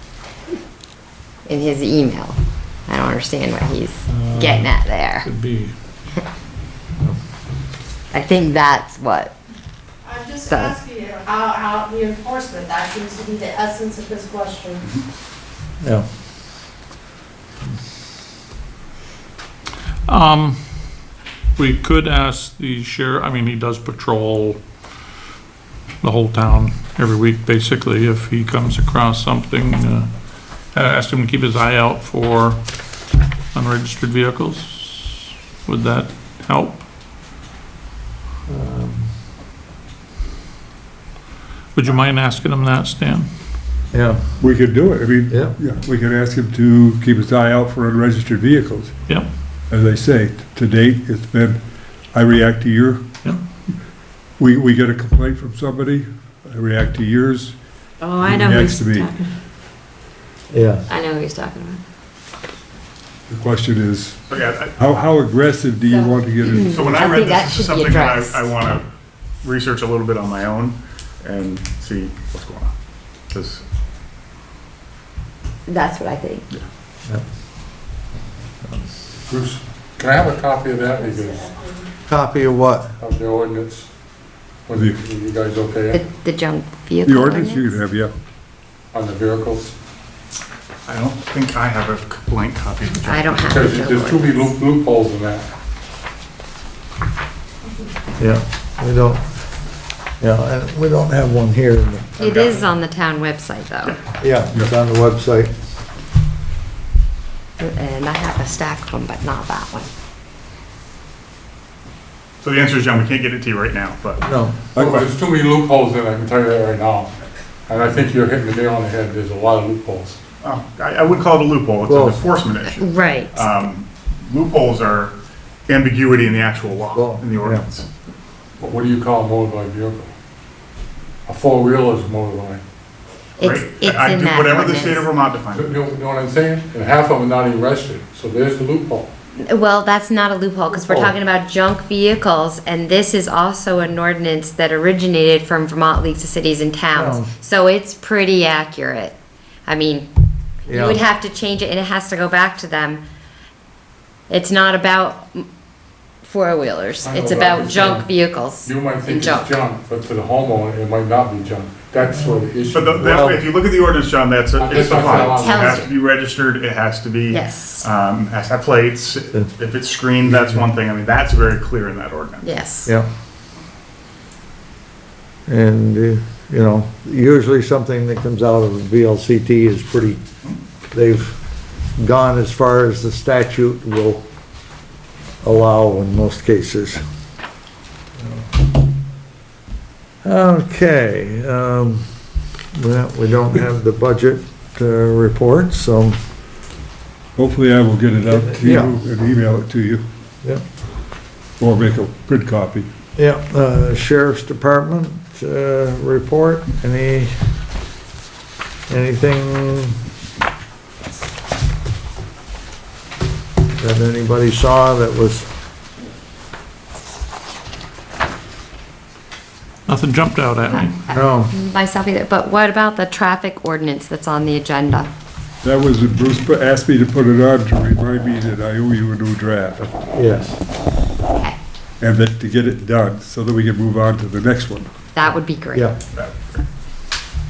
In his email. I don't understand what he's Uh, getting at there. Could be, I think that's what, I'm just So- asking you, how, how the enforcement, that seems to be the essence of this question. yeah. Um, we could ask the sheriff, I mean, he does patrol the whole town every week, basically, if he comes across something, uh, uh, ask him to keep his eye out for unregistered vehicles. Would that help? Would you mind asking him that, Stan? Yeah, We could do it, I mean, Yeah. yeah, we could ask him to keep his eye out for unregistered vehicles. Yep. As I say, to date, it's been, I react to your, Yep. we, we get a complaint from somebody, I react to yours, Oh, I He know who he's reacts to me. talking. yeah. I know who he's talking about. the question is, Oh, Okay, I- how, how aggressive do you want to get in? so when I I read think that this, should be this is something that addressed. I, I want to research a little bit on my own and see what's going on. 'Cause that's what I think. Bruce, can I have a copy of that, you guys, Copy of what? of the ordinance? Was you, you guys okay The, the junk vehicle. The ordinance you can have, yeah. on the vehicles? I don't think I have a blank copy of the I draft. don't have. Because the junk there's too many ordinance. loop- loopholes in that. Yeah, we don't, yeah, and we don't have one here. in the- It is on the town website though, Yeah, it's on the website. and I have a stack of them, but not that one. Uh, So the answer is, John, we can't get it to you right now, but No, There's too many loopholes in it, I can tell you that right now. And I think you're hitting the nail on the head, there's a lot of loopholes. oh, I, I wouldn't call it a loophole, it's Well- an enforcement issue. Right. Um, Loopholes are ambiguity in the actual law, Well, in the yeah. ordinance. But what do you call a motorbike vehicle? A four-wheeler is a motorbike. It's, right? it's in I- I do that Whatever the state of ordinance. Vermont You defines. know you know what I'm saying? And half of them not even registered, so there's the loophole. Well, that's not a loophole, because we're Loophole. talking about junk vehicles, and this is also an ordinance that originated from Vermont Leagues of Cities and Towns. Oh. So it's pretty accurate. I mean, you would Yeah. have to change it, and it has to go back to them. It's not about four-wheelers, I know it's what about I'm junk saying. vehicles. You might think and it's junk. junk, but to the homeowner, it might not be junk. That's where the issue. But the- that way, if you look at the ordinance, John, that's, a- I'm it's just talking defined. about- It Tells has you. to be registered, it has to be. Yes. Um, has to have plates. If it's screened, that's one thing. I mean, that's very clear in that ordinance. Yes. yeah. And, uh, you know, usually something that comes out of the VLCT is pretty, they've gone as far as the statute will allow in most cases. Okay, um, well, we don't have the budget, uh, report, so, Hopefully I will get it out to you Yeah. and email it to you, yeah. or make a print copy. Yeah, uh, Sheriff's Department, uh, report, any, anything that anybody saw that was, Nothing jumped out at me. no, Myself either, but what about the traffic ordinance that's on the agenda? That was, Bruce put- asked me to put it on to remind me that I owe you a new draft. yes, Okay, and that to get it done so that we can move on to the next one. that would be great. yeah.